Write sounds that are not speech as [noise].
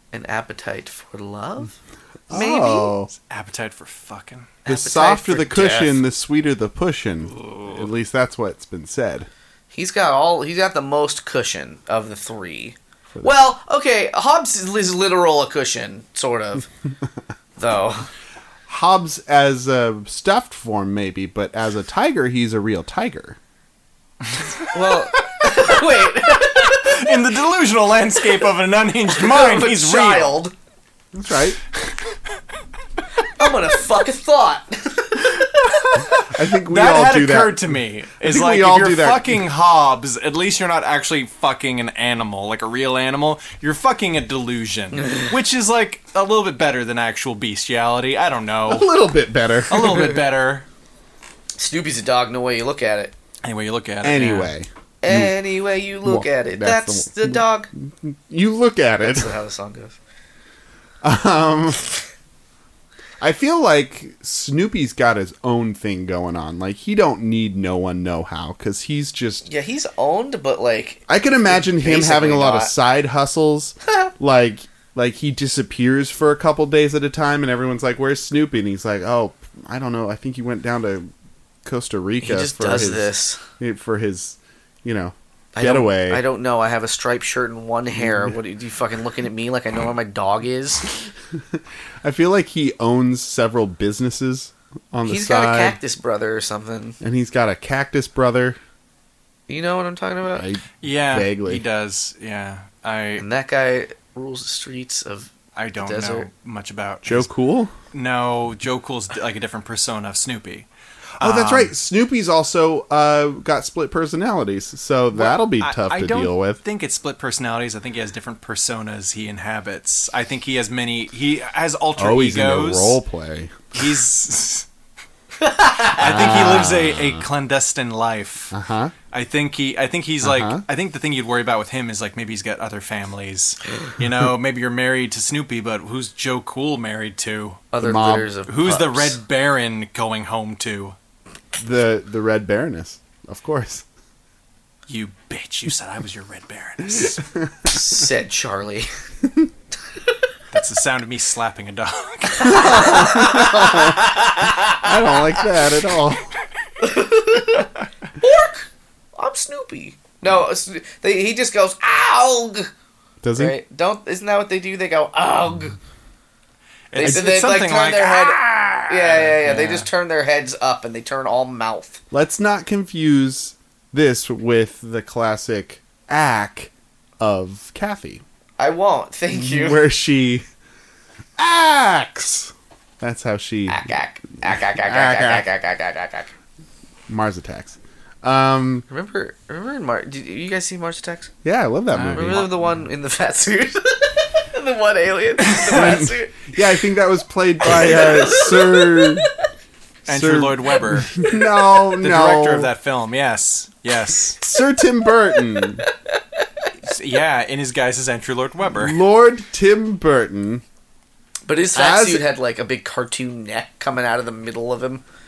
An appetite for love, maybe. Oh. Appetite for fucking. The Appetite softer for the cushion, the sweeter the pushin. At least that's what's been said. He's got all. He's got the most cushion of the three. the- Well, okay, Hobbs is is literal a cushion, sort [laughs] of. Though Hobbs as a stuffed form, maybe, but as a tiger, he's a real tiger. Well, [laughs] [laughs] wait, In the delusional landscape of an [laughs] unhinged mind, I'm a he's real. child. That's right. I'm gonna fuck a thought. I think we [laughs] that all had do occurred that. to me. Is think like we all if do you're that. fucking Hobbes, at least you're not actually fucking an animal, like a real animal. You're fucking a [laughs] delusion, which is like a little bit better than actual bestiality. I don't a know, little bit better. a little [laughs] bit better. Snoopy's a dog, no way you look at it. Anyway, you look at it. yeah. [laughs] Anyway, Any way you look Well, at it, that's the that's, one. the dog. [laughs] you look at it. That's how the song goes. Um, I feel like Snoopy's got his own thing going on. Like he don't need no one know how because he's just. Yeah, he's owned, but like I can imagine him Basically having a lot of not. side [laughs] hustles, like like he disappears for a couple days at a time, and everyone's like, "Where's Snoopy?" And he's like, "Oh, I don't know. I think he went down to Costa Rica he just for does his eh, this. for his, you know, I don't- getaway." I don't know. I have a striped shirt and [laughs] one hair. What are you fucking looking at me like I know where my dog is? I feel like he owns several businesses on the He's side, got a cactus brother or something. and he's got a cactus brother. You know what I'm talking about? I, yeah, Vaguely. he does. Yeah, I And that guy rules the streets of. I don't know desert. much about Joe his- Cool. No, Joe Cool's like a different persona of Snoopy. Oh, that's right. Snoopy's also uh, got split personalities, so that'll be I- tough I to don't deal with. think it's split personalities. I think he has different personas he inhabits. I think he has many. He has alter Oh, he's in egos. a role play. He's. [laughs] I think he lives Ah. a, a clandestine life. Uh huh. I think he. I think he's Uh-huh. like. I think the thing you'd worry about with him is like maybe he's got other families. You know, [gasps] maybe you're married to Snoopy, but who's Joe Cool married to? Other mob. litters of Who's the pups. Red Baron going home to? The the Red Baroness, of course. You bitch! You said I was your Red Baroness. [laughs] said Charlie? [laughs] That's the sound of me slapping a dog. [laughs] I don't like that at all. I'm Snoopy. No, Sno- they, he just goes "Aug." Does he? Right? Don't isn't that what they do? They go "Aug." [laughs] They, It's- they, it's like something turn like, "Ah!" their head. Yeah, yeah, yeah, They Yeah. just turn their heads up and they turn all mouth. Let's not confuse this with the classic ack of Kathy, I won't. Thank you. where she acts. That's how she Ack, ack. Ack, ack, ack, Ack, ack, ack, ack, ack, ack, ack, ack. Mars attacks. Um, Remember, remember in Mar Did you guys see Mars Attacks? yeah, I love that movie. [laughs] Remember the one in the fat suit? the one [laughs] alien. The wetsuit. Yeah, I think that was played by [laughs] uh, Sir. Andrew Sir- Lloyd Webber, [laughs] No, the no. director of that film. Yes, yes, Sir Tim Burton. S- yeah. In his guise as Andrew Lloyd Webber. Lord Tim Burton. But his fat As- suit had like a big cartoon neck coming out of the middle of him.